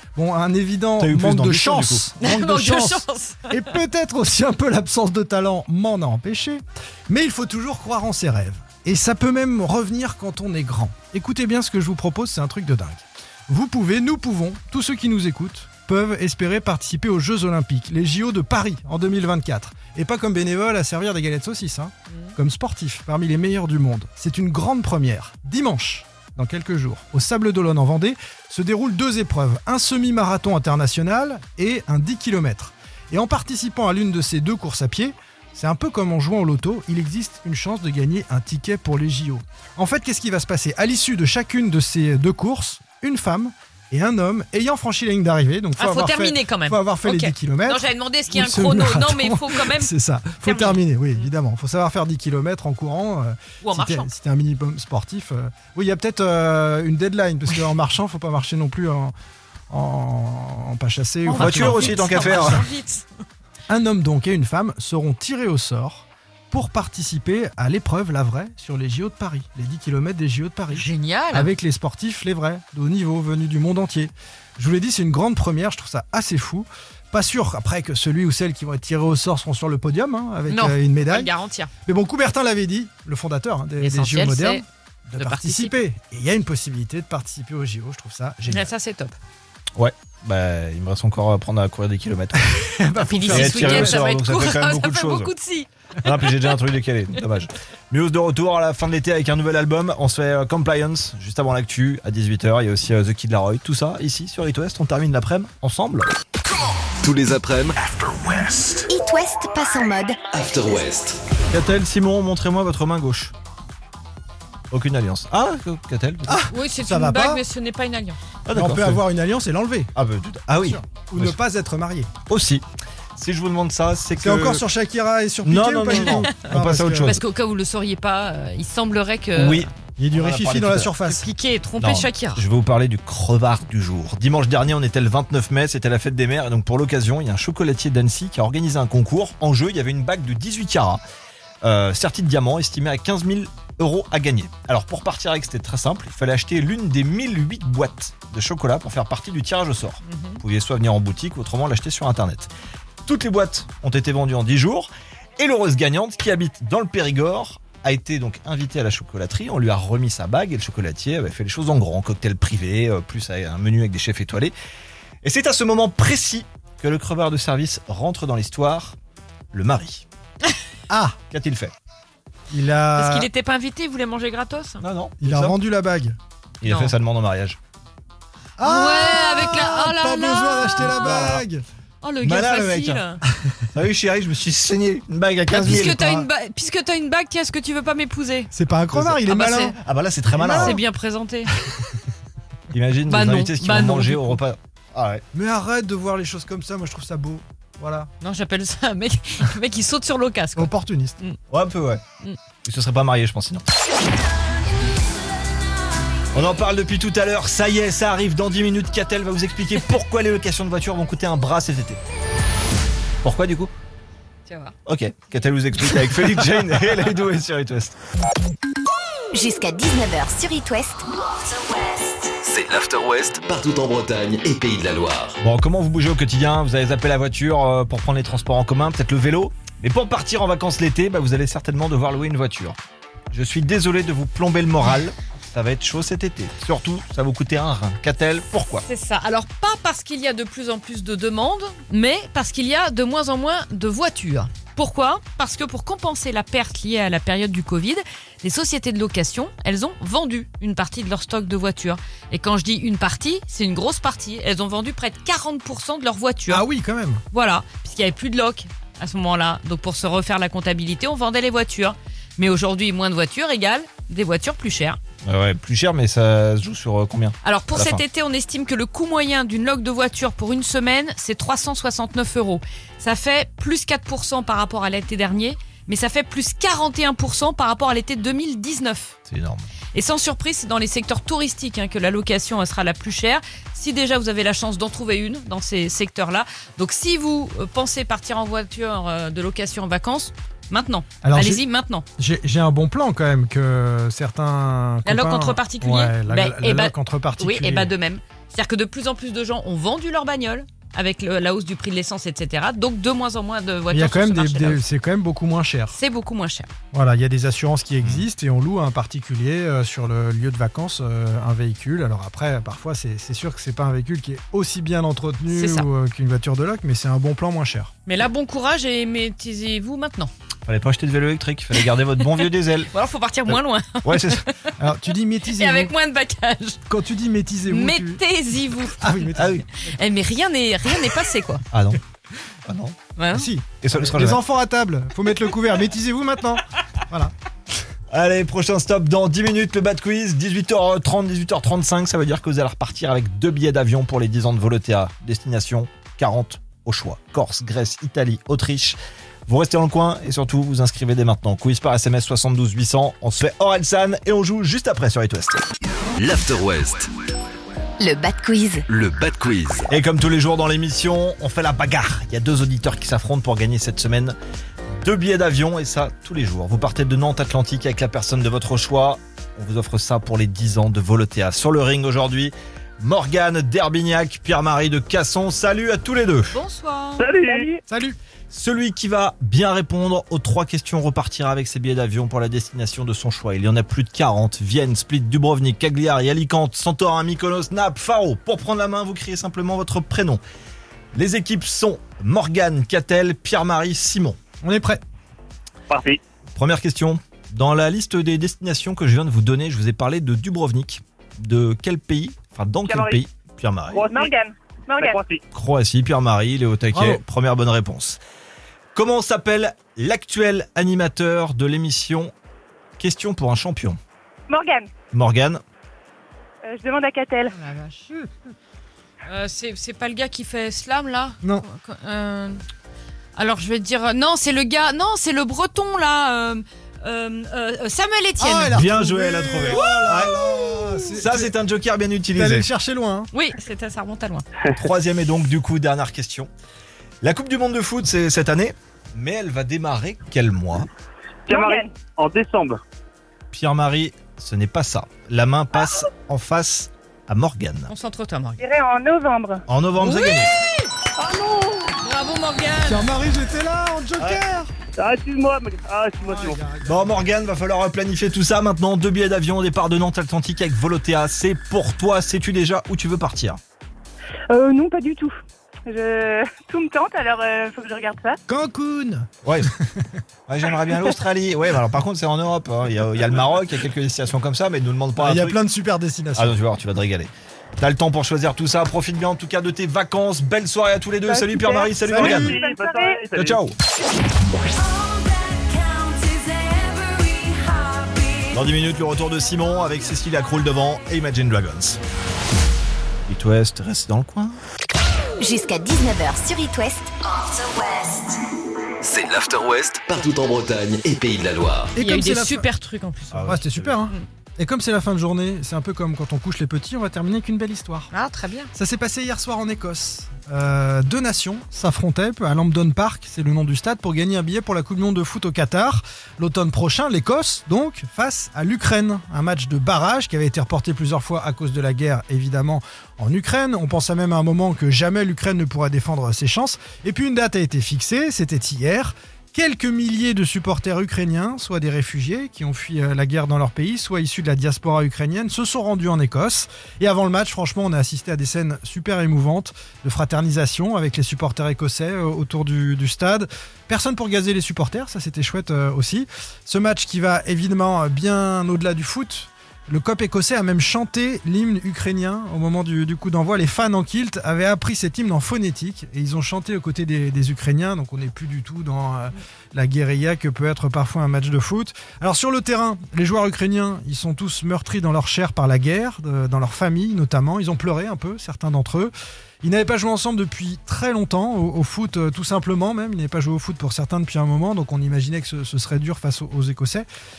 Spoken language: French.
Bon, un évident T'as eu plus manque de d'ambition, du chance, Manque Ah, manque de chance, et peut-être aussi un peu l'absence de talent m'en a empêché. Mais il faut toujours croire en ses rêves. Et ça peut même revenir quand on est grand. Écoutez bien ce que je vous propose, c'est un truc de dingue. Vous pouvez, nous pouvons, tous ceux qui nous écoutent, peuvent espérer participer aux Jeux Olympiques, les JO de Paris en 2024. Et pas comme bénévole à servir des galettes saucisses, hein. comme sportif parmi les meilleurs du monde. C'est une grande première. Dimanche, dans quelques jours, au Sable d'Olonne en Vendée, se déroulent deux épreuves, un semi-marathon international et un 10 km. Et en participant à l'une de ces deux courses à pied, c'est un peu comme en jouant au loto, il existe une chance de gagner un ticket pour les JO. En fait, qu'est-ce qui va se passer À l'issue de chacune de ces deux courses, une femme et un homme ayant franchi la ligne d'arrivée, donc faut, Ah, faut avoir terminer fait, quand même. faut avoir fait Ok. les 10 km. Non, j'avais demandé est-ce qu'il y a Ou un ce chrono. Non, marathon. mais il faut quand même. C'est ça, faut Terminer. terminer, oui, évidemment. Faut savoir faire 10 km en courant. euh, Ou en si t'es- marchant. Si t'es un minimum sportif. euh, Oui, il y a peut-être euh, une deadline, parce qu'en marchant, faut pas marcher non plus en, en, en pas chassé. En voiture marchant aussi, vite, tant qu'à en faire. marchant vite. Un homme donc et une femme seront tirés au sort pour participer à l'épreuve, la vraie, sur les JO de Paris, les 10 km des JO de Paris Génial. avec les sportifs, les vrais, de haut niveau, venus du monde entier. Je vous l'ai dit, c'est une grande première, je trouve ça assez fou. Pas sûr après que celui ou celle qui vont être tirés au sort seront sur le podium hein, avec Non, euh, une Faut le médaille. garantir. Mais bon, Coubertin l'avait dit, le fondateur hein, des, des JO L'essentiel, modernes, de, de participer. Et il y a une possibilité de participer aux JO, je trouve ça Là, génial. Ah, ça, c'est top. Bah, il me reste encore à apprendre à courir des kilomètres. Et puis faire d'ici ce tirer au week-end, ça sort, va donc être ça court. fait quand même Ça beaucoup de fait choses. beaucoup de si. non, Ah, puis j'ai déjà un truc décalé, dommage. Muse de retour à la fin de l'été avec un nouvel album. On se fait euh, Compliance juste avant l'actu à 18h. Il y a aussi euh, The Kid Laroi. Tout ça ici sur It West. On termine l'après-midi ensemble. Tous les après-midi, It West passe en mode. After West. Catel, Simon, montrez-moi votre main gauche. Aucune alliance. Ah, Catel. Ah, Oui, c'est Ça une va bague, pas mais ce n'est pas une alliance. Mais on peut avoir une alliance et l'enlever, Ah, bah, tout- ah oui, Sûr. ou Oui. ne pas être marié. aussi. Si je vous demande ça, c'est que. C'est encore sur Shakira et sur Piqué Non, ou non, pas non, du non. tout On Ah, passe parce à autre que- chose. Parce qu'au cas où vous le sauriez pas, euh, il semblerait que Oui. Il y a du On en a parlé réfifi tout dans à la l'heure. surface. Piqué ait trompé Non, Shakira. Je vais vous parler du crevard du jour. Dimanche dernier, on était le 29 mai, c'était la fête des mères, et donc pour l'occasion, il y a un chocolatier d'Annecy qui a organisé un concours. En jeu, il y avait une bague de 18 carats, euh, sertie de diamants, estimée à 15 000 euros à gagner. Alors pour partir avec, c'était très simple, il fallait acheter l'une des 1008 boîtes de chocolat pour faire partie du tirage au sort. Mhm. Vous pouviez soit venir en boutique, ou autrement l'acheter sur Internet. Toutes les boîtes ont été vendues en 10 jours, et l'heureuse gagnante, qui habite dans le Périgord, a été donc invitée à la chocolaterie. On lui a remis sa bague et le chocolatier avait fait les choses en grand, cocktail privé, euh, plus un menu avec des chefs étoilés. Et c'est à ce moment précis que le crevard de service rentre dans l'histoire, le mari. Ah, Qu'a-t-il fait il a, Parce qu'il n'était pas invité, il voulait manger gratos. Non, non. il a rendu la bague. Ah, Il a Non. fait sa demande en mariage. Ouais, avec la- oh là Pas là. besoin d'acheter la bague. Oh, le gars Malin, le mec, facile. Ah oui, chérie, je me suis saigné une bague à 15 000. Puisque t'as une, ba- puisque t'as une bague, qu'est-ce que tu veux pas m'épouser C'est pas un crevard, il est Ah bah, malin. Ah bah là, c'est très malin. C'est bien présenté. Imagine Bah les non, invités ce qu'ils bah vont non. manger au repas. Ah ouais. Mais arrête de voir les choses comme ça, moi je trouve ça beau. Voilà, Non, j'appelle ça un mec, un mec qui saute sur l'occasion. Oh. opportuniste. Ouais, un peu, ouais. Mm. Il se serait pas marié, je pense, sinon. On en parle depuis tout à l'heure, ça y est, ça arrive dans 10 minutes. Catel va vous expliquer pourquoi les locations de voitures vont coûter un bras cet été. Pourquoi du coup Tu vas voir. Ok, Catel vous explique avec Félix Jane et Laïdou et sur It West. Jusqu'à 19h sur It West. C'est l'After West partout en Bretagne et Pays de la Loire. Bon, comment vous bougez au quotidien Vous avez zappé la voiture euh, pour prendre les transports en commun, peut-être le vélo. Mais pour partir en vacances l'été, bah, vous allez certainement devoir louer une voiture. Je suis désolé de vous plomber le moral. Ça va être chaud cet été. Surtout, ça va vous coûter un rein. Catel, pourquoi C'est ça. Alors, pas parce qu'il y a de plus en plus de demandes, mais parce qu'il y a de moins en moins de voitures. Pourquoi Parce que pour compenser la perte liée à la période du Covid, les sociétés de location, elles ont vendu une partie de leur stock de voitures. Et quand je dis une partie, c'est une grosse partie. Elles ont vendu près de 40% de leurs voitures. Ah oui, quand même. Voilà, puisqu'il n'y avait plus de loc à ce moment-là. Donc pour se refaire la comptabilité, on vendait les voitures. Mais aujourd'hui, moins de voitures égale des voitures plus chères. Ah Ouais, plus cher, mais ça se joue sur euh, combien Alors pour À la cet fin. été, on estime que le coût moyen d'une loc de voiture pour une semaine, c'est 369 euros. Ça fait plus 4% par rapport à l'été dernier, mais ça fait plus 41% par rapport à l'été 2019. C'est énorme. Et sans surprise, c'est dans les secteurs touristiques hein, que la location elle sera la plus chère. Si déjà vous avez la chance d'en trouver une dans ces secteurs-là. Donc si vous euh, pensez partir en voiture euh, de location en vacances, Maintenant. Alors, j'ai- Allez-y, maintenant. J'ai j'ai un bon plan quand même que certains. La copains- loque entre particuliers Ouais, la, Bah, la eh bah, loque entre particuliers. Oui, et bah de même. C'est-à-dire que de plus en plus de gens ont vendu leur bagnole avec le- la hausse du prix de l'essence, etc. Donc de moins en moins de Il voitures. y a quand sur même ce des, marché-là. des- c'est quand même beaucoup moins cher. C'est beaucoup moins cher. Voilà, il y a des assurances qui Mmh. existent et on loue à un particulier euh, sur le lieu de vacances euh, un véhicule. Alors après, parfois, c'est c'est sûr que c'est pas un véhicule qui est aussi bien entretenu C'est ça. ou, euh, qu'une voiture de loc, mais c'est un bon plan moins cher. Mais là, bon courage et mettez-vous maintenant. Fallait pas acheter de vélo électrique, fallait garder votre bon vieux diesel. Ou alors, faut partir moins loin Ouais, c'est ça. Alors tu dis et métisez-vous. avec moins de bagage. Quand tu dis métisez-vous, tu- Mettez-y vous. ah oui, métisez Ah oui. Eh, mais rien n'est rien n'est passé quoi. Ah non. Ah non. Hein Si, Et ça le sera les jamais. enfants à table, faut mettre le couvert. Métisez-vous maintenant. Voilà. Allez, prochain stop dans 10 minutes, le bad quiz. 18h30, 18h35, ça veut dire que vous allez repartir avec deux billets d'avion pour les 10 ans de Volotea. Destination 40 au choix. Corse, Grèce, Italie, Autriche. Vous restez dans le coin et surtout vous inscrivez dès maintenant. Quiz par SMS 72 800. On se fait Orelsan et on joue juste après sur It West. L'After West, Le Bat Quiz. le Bad Quiz. Et comme tous les jours dans l'émission, on fait la bagarre. Il y a deux auditeurs qui s'affrontent pour gagner cette semaine deux billets d'avion et ça tous les jours. Vous partez de Nantes Atlantique avec la personne de votre choix. On vous offre ça pour les 10 ans de Volotea. Sur le ring aujourd'hui, Morgane d'Herbignac, Pierre-Marie de Casson. Salut à tous les deux. Bonsoir. Salut. Celui qui va bien répondre aux trois questions repartira avec ses billets d'avion pour la destination de son choix. Il y en a plus de 40. Vienne, Split, Dubrovnik, Cagliari, Alicante, Santorin, Mykonos, Naples, Faro. Pour prendre la main, vous criez simplement votre prénom. Les équipes sont Morgane, Catel, Pierre-Marie, Simon. On est prêt. Parti. Première question. Dans la liste des destinations que je viens de vous donner, je vous ai parlé de Dubrovnik. De quel pays Enfin, dans quel Cagliari. pays Pierre-Marie. Morgane. La Morgane. Croatie. Croatie, Pierre-Marie, Léo Taquet. Bravo. Première bonne réponse. Comment s'appelle l'actuel animateur de l'émission Question pour un champion Morgane. Morgane, Euh, je demande à Catel. Oh la vache. Euh, c'est c'est pas le gars qui fait slam là Non. Euh, alors je vais te dire euh, non c'est le gars non c'est le breton là euh, euh, euh, Samuel Etienne. Ah, elle a Bien retrouvé. joué, elle a trouvé. Oh là là, c'est- ça c'est un joker bien T'es allé utilisé. le chercher loin. hein. Oui c'était ça remonte à loin. Troisième et donc du coup dernière question. La Coupe du Monde de foot c'est cette année, mais elle va démarrer quel mois Pierre-Marie, en décembre. Pierre-Marie, ce n'est pas ça. La main passe en face à Morgane. Concentre-toi Morgan. Je dirais en novembre. En novembre, vous avez gagné. Bravo Morgan. Pierre-Marie, j'étais là en joker. Ah, excuse-moi, mec. Ah, excuse-moi, c'est bon. Bon Morgane, va falloir planifier tout ça maintenant. Deux billets d'avion au départ de Nantes Atlantique avec Volotea. C'est pour toi. Sais-tu déjà où tu veux partir Euh, non, pas du tout. Je... Tout me tente, alors euh, faut que je regarde ça. Cancun. Ouais. J'aimerais bien l'Australie. Ouais, mais alors par contre c'est en Europe. hein. Il y, a- il y a le Maroc, il y a quelques destinations comme ça, mais ne nous demande pas. un Il y a truc. plein de super Ah destinations. non, tu vas voir, tu vas te régaler. T'as le temps pour choisir tout ça. Profite bien en tout cas de tes vacances. Belle soirée à tous les deux. Bah, salut super. Pierre-Marie, salut, Salut. Morgane. Merci, Bonne bonne soirée. soirée. Ciao, Salut. ciao. Dans 10 minutes, le retour de Simon avec Cécile Acroul devant et Imagine Dragons. It West reste dans le coin. Jusqu'à 19h sur It West. C'est l'After West partout en Bretagne et Pays de la Loire. Et Il y a eu comme c'est des la fin- super trucs en plus. Ah Ouais, c'était super. Hein. Et comme c'est la fin de journée, c'est un peu comme quand on couche les petits, on va terminer avec une belle histoire. Ah très bien. Ça s'est passé hier soir en Écosse. Euh, deux nations s'affrontaient à Lambton Park, c'est le nom du stade, pour gagner un billet pour la Coupe du Monde de foot au Qatar. L'automne prochain, l'Écosse, donc, face à l'Ukraine. Un match de barrage qui avait été reporté plusieurs fois à cause de la guerre, évidemment, en Ukraine. On pensait même à un moment que jamais l'Ukraine ne pourra défendre ses chances. Et puis une date a été fixée, c'était hier. Quelques milliers de supporters ukrainiens, soit des réfugiés qui ont fui euh, la guerre dans leur pays, soit issus de la diaspora ukrainienne, se sont rendus en Écosse. Et avant le match, franchement, on a assisté à des scènes super émouvantes de fraternisation avec les supporters écossais euh, autour du, du stade. Personne pour gazer les supporters, ça c'était chouette euh, aussi. Ce match qui va évidemment euh, bien au-delà du foot. Le cop écossais a même chanté l'hymne ukrainien au moment du, du coup d'envoi. Les fans en kilt avaient appris cet hymne en phonétique et ils ont chanté aux côtés des, des Ukrainiens. Donc on n'est plus du tout dans euh, la guérilla que peut être parfois un match de foot. Alors sur le terrain, les joueurs ukrainiens, ils sont tous meurtris dans leur chair par la guerre, de- dans leur famille notamment. Ils ont pleuré un peu, certains d'entre eux. Ils n'avaient pas joué ensemble depuis très longtemps, au, au foot euh, tout simplement même. Ils n'avaient pas joué au foot pour certains depuis un moment, donc on imaginait que ce, ce serait dur face aux, aux Écossais.